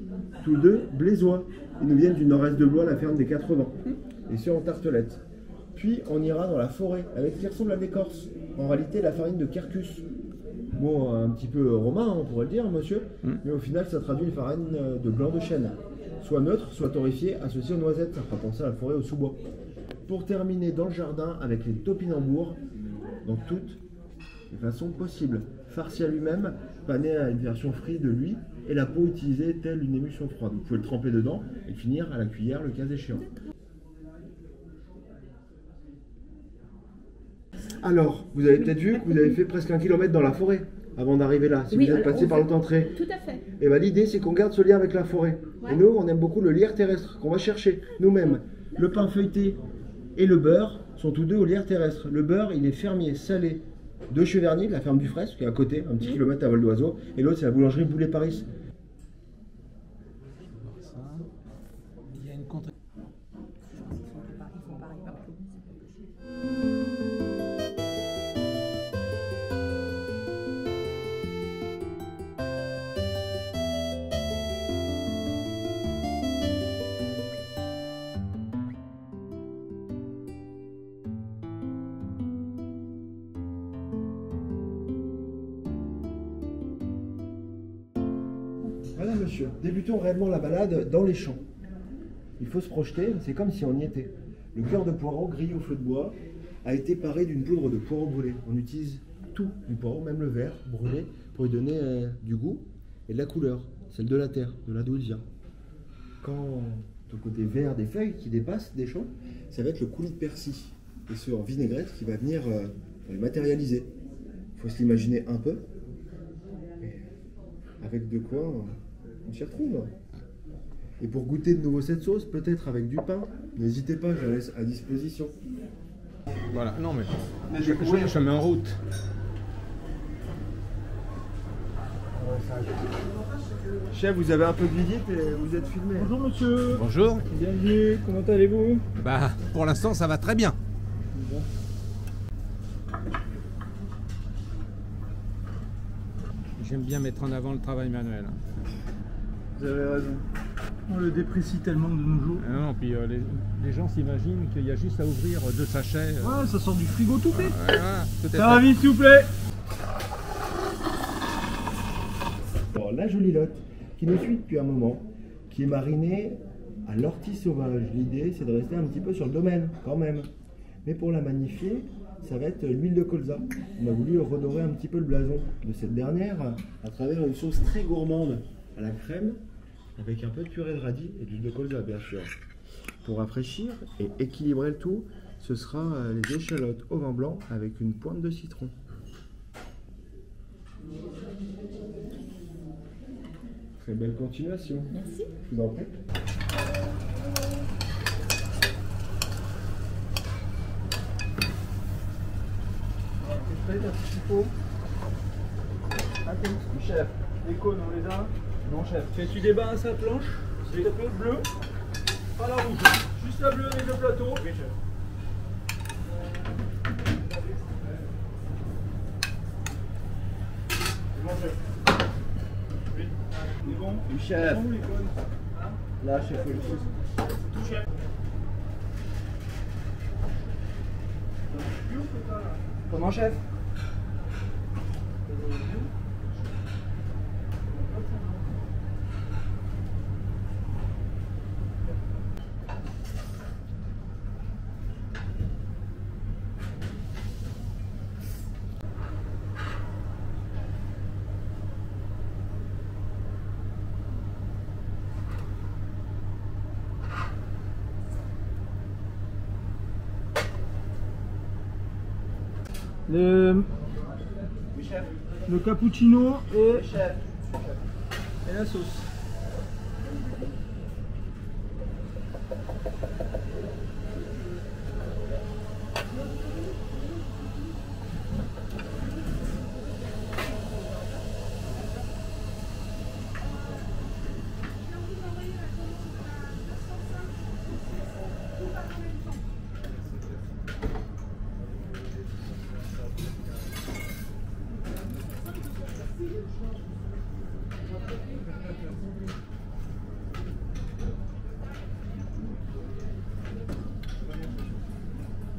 Tous deux blésois. Ils nous viennent du nord-est de Blois, la ferme des 80. Et ceux en tartelette. Puis on ira dans la forêt avec ce qui ressemble à l'écorce. En réalité, la farine de Quercus. Bon, un petit peu romain, on pourrait le dire, monsieur. Mais au final, ça traduit une farine de blanc de chêne. Soit neutre, soit torréfiée, associée aux noisettes. Ça fera penser à la forêt au sous-bois. Pour terminer dans le jardin avec les topinambours, dans toutes les façons possibles. Farci à lui-même, pané à une version frite de lui, et la peau utilisée telle une émulsion froide. Vous pouvez le tremper dedans et finir à la cuillère le cas échéant. Alors, vous avez peut-être vu que vous avez fait presque un kilomètre dans la forêt avant d'arriver là, si Oui, vous êtes alors, passé par fait- l'autre entrée. Tout à fait. Et ben l'idée c'est qu'on garde ce lien avec la forêt. Ouais. Et nous, on aime beaucoup le lierre terrestre qu'on va chercher nous-mêmes. Le pain feuilleté et le beurre sont tous deux au lierre terrestre. Le beurre, il est fermier salé de Cheverny, de la ferme du Fresque, qui est à côté, un petit Mhm. kilomètre à vol d'oiseau. Et l'autre, c'est la boulangerie Boulet Paris. Voilà, monsieur. Débutons réellement la balade dans les champs. Il faut se projeter, c'est comme si on y était. Le cœur de poireau grillé au feu de bois a été paré d'une poudre de poireau brûlé. On utilise tout du poireau, même le vert brûlé, pour lui donner euh, du goût et de la couleur, celle de la terre, de là d'où. Quand au côté vert des feuilles qui dépassent des champs, ça va être le coulis de persil. Et ce vinaigrette qui va venir euh, le matérialiser. Il faut se l'imaginer un peu. Avec de quoi on s'y retrouve. Et pour goûter de nouveau cette sauce, peut-être avec du pain, n'hésitez pas, je la laisse à disposition. Voilà, non mais, Mais je, je- je mets en route. Chef, vous avez un peu de visite et vous êtes filmé. Bonjour monsieur, Bonjour. bienvenue, comment allez-vous? Bah, pour l'instant, ça va très bien. J'aime bien mettre en avant le travail manuel. Vous avez raison. On le déprécie tellement de nos jours. Ah Non, puis euh, les, les gens s'imaginent qu'il y a juste à ouvrir deux sachets. euh, Ouais, ça sort du frigo tout fait. ouais, voilà, tout est Ça va vite s'il vous plaît Alors, la jolie lotte qui nous suit depuis un moment, qui est marinée à l'ortie sauvage. L'idée, c'est de rester un petit peu sur le domaine, quand même. Mais pour la magnifier, ça va être l'huile de colza. On a voulu redorer un petit peu le blason de cette dernière à travers une sauce très gourmande à la crème, avec un peu de purée de radis et d'huile de colza, bien sûr. Pour rafraîchir et équilibrer le tout, ce sera euh, les échalotes au vin blanc avec une pointe de citron. Très belle continuation. Merci. Je vous en prie. Un chef, les cônes on les a Non chef. Fais-tu des bains à sa planche S'il te plaît, bleu. Pas la rouge. Juste la bleue et le plateau. Oui chef. C'est bon chef. Bon, les cônes. Là, chef, faut le Chef. Comment, chef? Le, Oui, chef. Le cappuccino et, la sauce.